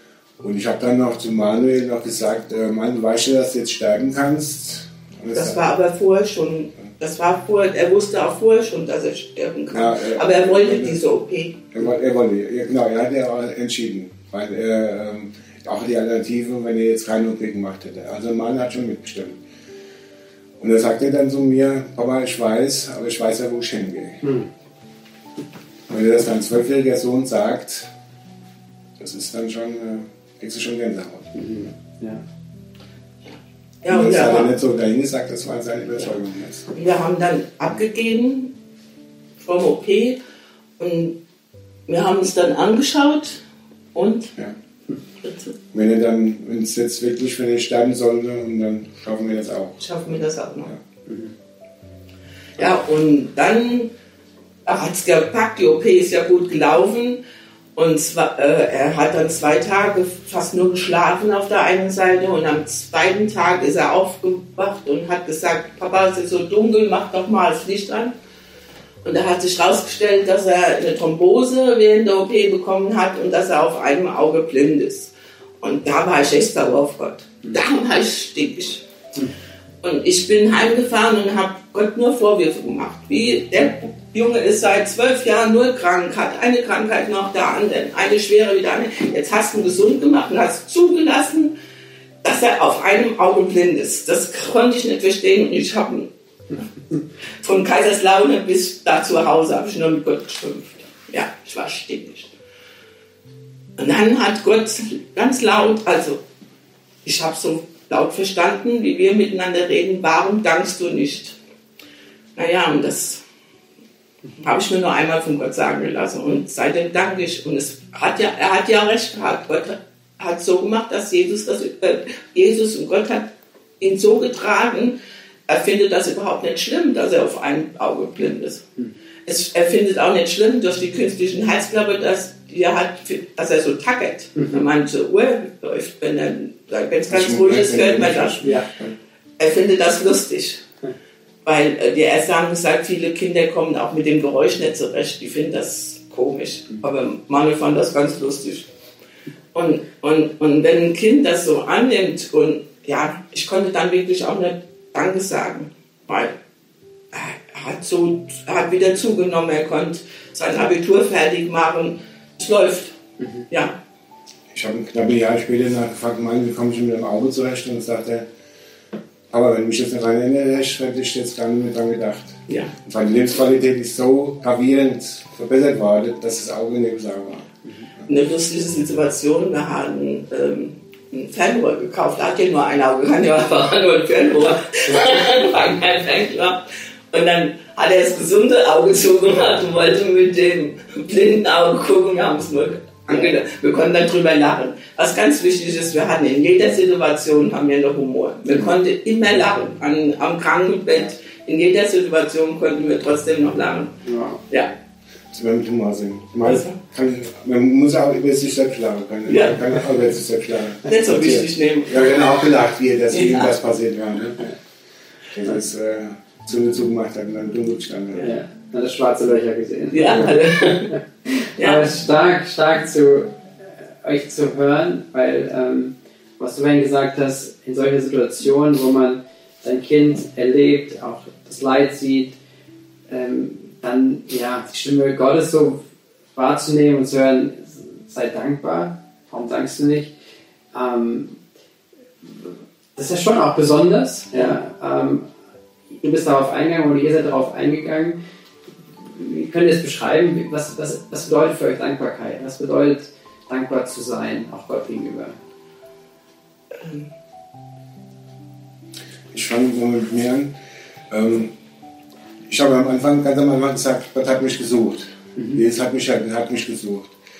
Und ich habe dann noch zu Manuel noch gesagt, äh, Mann, weißt du, dass du jetzt sterben kannst? Das, das war aber vorher schon das war vorher, er wusste auch vorher schon, dass er sterben kann. Ja, er, Aber er wollte er, diese OP. Er, er wollte, genau, er hat ja entschieden. Weil er, ähm, auch die Alternative, wenn er jetzt keine OP gemacht hätte. Also Mann hat schon mitbestimmt. Und er dann zu mir, Papa, ich weiß, aber ich weiß ja, wo ich hingehe. Hm. Wenn er das dann zwölfjähriger Sohn sagt, das ist dann schon, äh, kriegst du schon Gänsehaut. Mhm. Ja. Ja, und das hat er nicht so dahingesagt, das war seine Überzeugung jetzt. Wir haben dann abgegeben vom OP und wir haben uns dann angeschaut und. Ja. Wenn er dann, wenn es jetzt wirklich, wenn er sterben sollte, und dann schaffen wir das auch. Schaffen wir das auch noch. Ja. Ja, und dann hat es gepackt, die OP ist ja gut gelaufen. Und zwar, äh, er hat dann zwei Tage fast nur geschlafen auf der einen Seite und am zweiten Tag ist er aufgewacht und hat gesagt, Papa, es ist so dunkel, mach doch mal das Licht an. Und da hat sich herausgestellt, dass er eine Thrombose während der OP bekommen hat und dass er auf einem Auge blind ist. Und da war ich echt sauer auf Gott. Da war ich stinkig. Und ich bin heimgefahren und habe Gott nur Vorwürfe gemacht. Wie der Junge ist seit zwölf Jahren nur krank, hat eine Krankheit nach der anderen, eine schwere wie der andere. Jetzt hast du ihn gesund gemacht und hast zugelassen, dass er auf einem Auge blind ist. Das konnte ich nicht verstehen und ich habe von Kaiserslautern bis da zu Hause habe ich nur mit Gott geschimpft. Ja, ich war stinkig. Und dann hat Gott ganz laut, also ich habe so laut verstanden, wie wir miteinander reden, warum dankst du nicht? Naja, und das habe ich mir nur einmal von Gott sagen lassen und seitdem danke ich. Und es hat ja, er hat ja recht gehabt. Gott hat so gemacht, dass Jesus, das, äh, Jesus und Gott hat ihn so getragen, er findet das überhaupt nicht schlimm, dass er auf einem Auge blind ist. Es, er findet auch nicht schlimm durch die künstlichen Heizkörper, dass, die er hat, dass er so tackert. Mhm. Wenn man zur Uhr läuft, wenn es ganz ruhig ist, hört man das. Ja. Er findet das lustig. Weil äh, die Ärzte haben gesagt, viele Kinder kommen auch mit dem Geräusch nicht zurecht. Die finden das komisch. Aber Manuel fand das ganz lustig. Und, und, und wenn ein Kind das so annimmt und ja, ich konnte dann wirklich auch nicht Danke sagen, weil hat, so, hat wieder zugenommen, er konnte sein Abitur fertig machen. Es läuft, mhm. ja. Ich habe ein knappe Jahr später nachgefragt, Mann, wie komme ich mit dem Auge zurecht? Und sagte, aber wenn mich jetzt nicht daran erinnerst, hätte ich jetzt gar nicht mehr dran gedacht. Ja. Weil die Lebensqualität ist so gravierend verbessert worden, dass das Auge nicht sagen war. Eine lustige Situation, wir hatten ähm, ein Fernrohr gekauft. Da hat ja nur ein Auge, kann ja einfach nur ein Fernrohr. kein Fernrohr. Und dann hat er das gesunde Auge zugemacht und wollte mit dem blinden Auge gucken. Wir haben es nur angedacht. Wir konnten dann drüber lachen. Was ganz wichtig ist, wir hatten in jeder Situation haben wir noch Humor. Wir konnten immer lachen. An, am Krankenbett, in jeder Situation konnten wir trotzdem noch lachen. Ja. ja beim Humor singen. Man, kann, man muss auch über sich selbst lachen können. Ja. Man kann auch über sich selbst lachen. Nicht so wichtig nehmen. Ja, wir haben auch gelacht, wie dass ja. irgendwas passiert war. Ne? Das ist äh, Zunge zugemacht hat und dann dumm gestanden hat. Ja, hat das schwarze Löcher gesehen. Ja. ja. Aber stark, stark zu äh, euch zu hören, weil ähm, was du vorhin gesagt hast, in solchen Situationen, wo man sein Kind erlebt, auch das Leid sieht, ähm, dann ja, die Stimme Gottes so wahrzunehmen und zu hören, sei dankbar, warum dankst du nicht? Ähm, das ist ja schon auch besonders. Ja, ähm, du bist darauf eingegangen oder ihr seid darauf eingegangen. Wie könnt ihr es beschreiben? Was, was, was bedeutet für euch Dankbarkeit? Was bedeutet dankbar zu sein, auch Gott gegenüber? Ich fange mal mit mir an. Ähm, ich habe am Anfang, ganz am Anfang gesagt, Gott hat mich gesucht. Mhm. Jesus hat mich, hat mich gesucht.